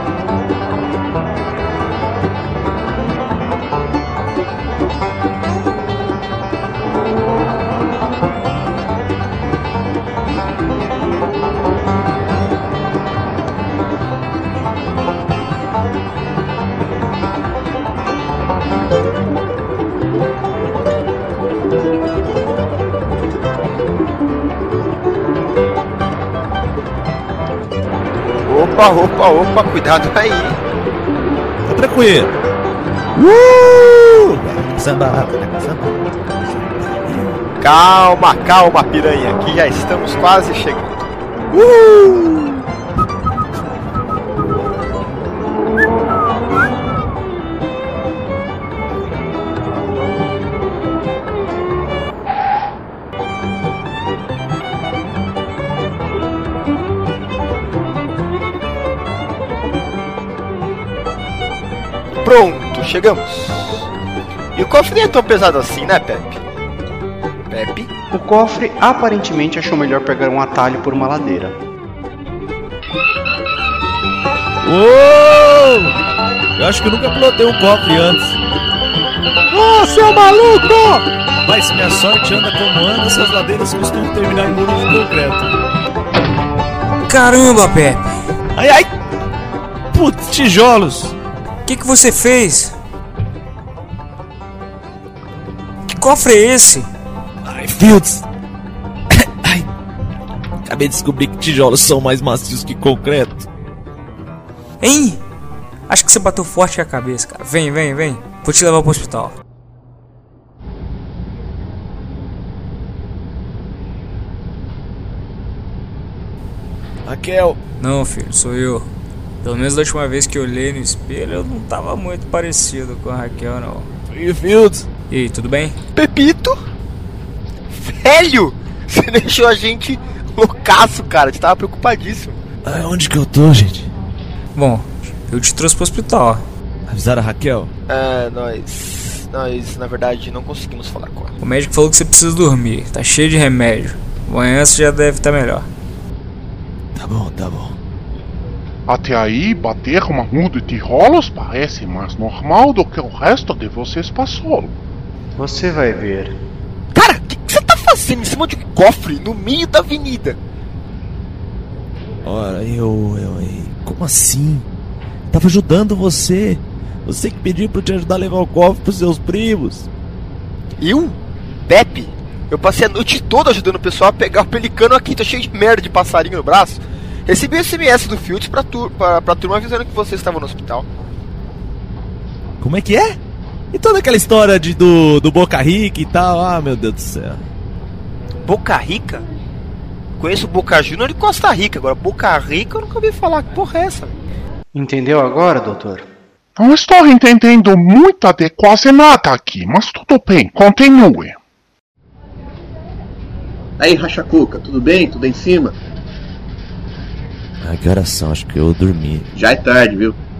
Opa, opa, opa, cuidado aí. Tá tranquilo. Uh! Na caçamba. Calma, calma, piranha, que já estamos quase chegando. Uh! Pronto, chegamos. E o cofre nem é tão pesado assim, né, Pepe? Pepe? O cofre aparentemente achou melhor pegar um atalho por uma ladeira. Uou! Eu acho que eu nunca pilotei um cofre antes. Ô, seu maluco! Mas se minha sorte anda como anda, essas ladeiras costumam terminar em muros de concreto. Caramba, Pepe! Ai, ai! Putz, tijolos! O que, que você fez? Que cofre é esse? Ai, Fields! Ai! Acabei de descobrir que tijolos são mais macios que concreto. Hein? Acho que você bateu forte com a cabeça, cara. Vem, vem, vem. Vou te levar pro hospital. Raquel! Não, filho, sou eu. Pelo menos da última vez que eu olhei no espelho, eu não tava muito parecido com a Raquel, não. E Fields? E aí, tudo bem? Pepito? Velho! Você deixou a gente loucaço, cara. A gente tava preocupadíssimo. Ai, onde que eu tô, gente? Bom, eu te trouxe pro hospital. Avisaram a Raquel? É, nós. nós, na verdade, não conseguimos falar com ela. O médico falou que você precisa dormir. Tá cheio de remédio. Amanhã você já deve estar melhor. Tá bom, tá bom. Até aí, bater uma muda de tijolos parece mais normal do que o resto de vocês passou. Você vai ver. Cara, o que que você tá fazendo em cima de um cofre no meio da avenida? Ora, eu, eu, eu. Como assim? Tava ajudando você. Você que pediu pra eu te ajudar a levar o cofre pros seus primos. Eu? Pepe? Eu passei a noite toda ajudando o pessoal a pegar o pelicano aqui, tô cheio de merda de passarinho no braço. Recebi o SMS do Fields pra, tur pra, pra turma avisando que vocês estavam no hospital. Como é que é? E toda aquela história de, do, do Boca Rica e tal? Ah, meu Deus do céu. Boca Rica? Conheço Boca Júnior e Costa Rica, agora Boca Rica eu nunca ouvi falar. Que porra é essa? Entendeu agora, doutor? Não estou entendendo muito de quase nada aqui, mas tudo bem, continue. Aí, Rachacuca, tudo bem? Tudo em cima? Ah, que horas são? Acho que eu dormi. Já é tarde, viu?